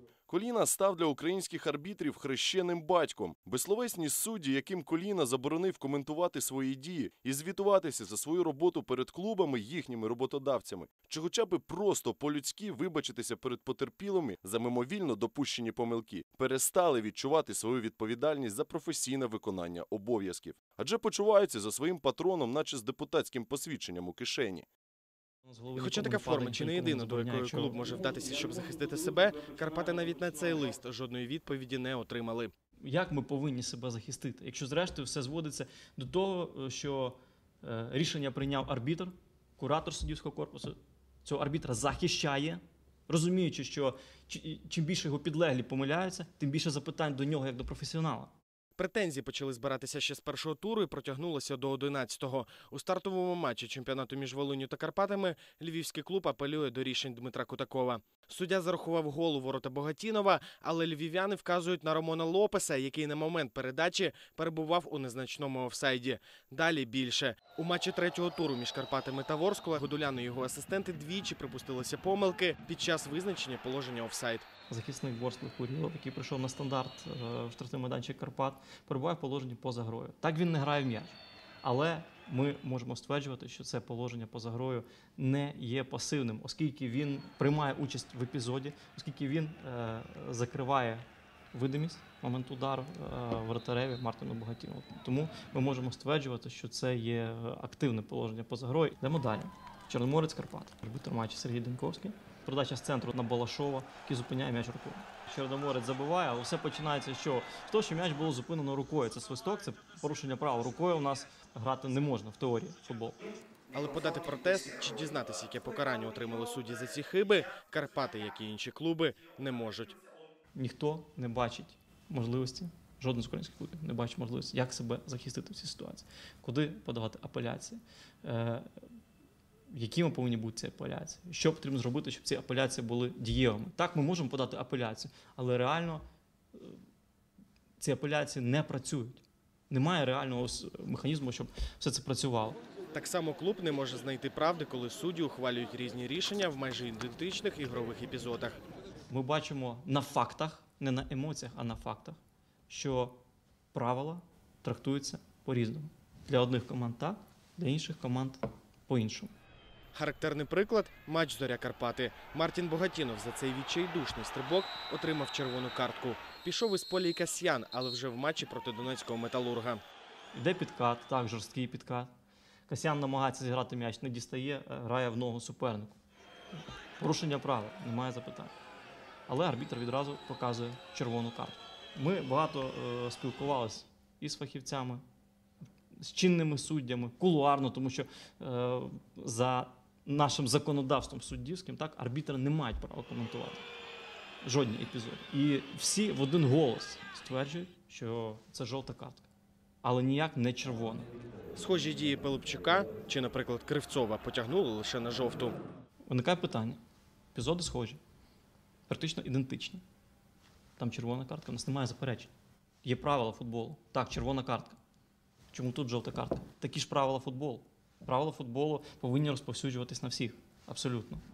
Коліна став для українських арбітрів хрещеним батьком. Безсловесні судді, яким Коліна заборонив коментувати свої дії і звітуватися за свою роботу перед клубами їхніми роботодавцями, чи хоча б просто по-людськи вибачитися перед потерпілими за мимовільно допущені помилки, перестали відчувати свою відповідальність за професійне виконання обов'язків, адже почуваються за своїм патроном, наче з депутатським посвідченням у кишені. І хоча така форма чи не єдина, до якої клуб може вдатися, щоб захистити себе, Карпати навіть на цей лист жодної відповіді не отримали. Як ми повинні себе захистити? Якщо зрештою все зводиться до того, що е, рішення прийняв арбітр, куратор суддівського корпусу, цього арбітра захищає, розуміючи, що чи- чим більше його підлеглі помиляються, тим більше запитань до нього як до професіонала. Претензії почали збиратися ще з першого туру і протягнулися до 11-го. У стартовому матчі чемпіонату між Волиню та Карпатами львівський клуб апелює до рішень Дмитра Кутакова. Суддя зарахував гол у ворота Богатінова, але львів'яни вказують на Ромона Лопеса, який на момент передачі перебував у незначному офсайді. Далі більше. У матчі третього туру між Карпатами та Ворскла Годулян і його асистенти двічі припустилися помилки під час визначення положення офсайд. Захисник Борслив Курілов, який прийшов на стандарт е, в штрафний майданчик Карпат, перебуває в положенні поза грою. Так він не грає в м'яч. Але ми можемо стверджувати, що це положення поза грою не є пасивним, оскільки він приймає участь в епізоді, оскільки він е, закриває видимість момент удару е, вратареві Мартину Богатінову. Тому ми можемо стверджувати, що це є активне положення поза грою. Йдемо далі. Чорноморець Карпат. Арбітр матчі Сергій Деньковський. Передача з центру на Балашова, який зупиняє м'яч рукою. Чорноморець забиває, але все починається з чого? З того, що м'яч було зупинено рукою. Це свисток, це порушення права. Рукою у нас грати не можна в теорії футбол. Але подати протест чи дізнатися, яке покарання отримали судді за ці хиби, Карпати, як і інші клуби, не можуть. Ніхто не бачить можливості, жоден з українських клубів не бачить можливості, як себе захистити в цій ситуації, куди подавати апеляції. Е, якими повинні бути ці апеляції? Що потрібно зробити, щоб ці апеляції були дієвими? Так, ми можемо подати апеляцію, але реально е, ці апеляції не працюють. Немає реального механізму, щоб все це працювало. Так само клуб не може знайти правди, коли судді ухвалюють різні рішення в майже ідентичних ігрових епізодах. Ми бачимо на фактах, не на емоціях, а на фактах, що правила трактуються по-різному. Для одних команд так, для інших команд по-іншому. Характерний приклад матч Зоря Карпати. Мартін Богатінов за цей відчайдушний стрибок отримав червону картку. Пішов із поля і Касьян, але вже в матчі проти донецького металурга. Йде підкат, так, жорсткий підкат. Касян намагається зіграти м'яч, не дістає, е, грає в ногу супернику. Порушення правил, немає запитань. Але арбітр відразу показує червону картку. Ми багато е, спілкувалися і з фахівцями, з чинними суддями, кулуарно, тому що е, за нашим законодавством суддівським так, арбітри не мають права коментувати жодні епізоди. І всі в один голос стверджують, що це жовта картка, але ніяк не червона. Схожі дії Пилипчука чи, наприклад, Кривцова потягнули лише на жовту. Виникає питання. Епізоди схожі, практично ідентичні. Там червона картка, у нас немає заперечень. Є правила футболу. Так, червона картка. Чому тут жовта картка? Такі ж правила футболу. Правила футболу повинні розповсюджуватись на всіх. Абсолютно.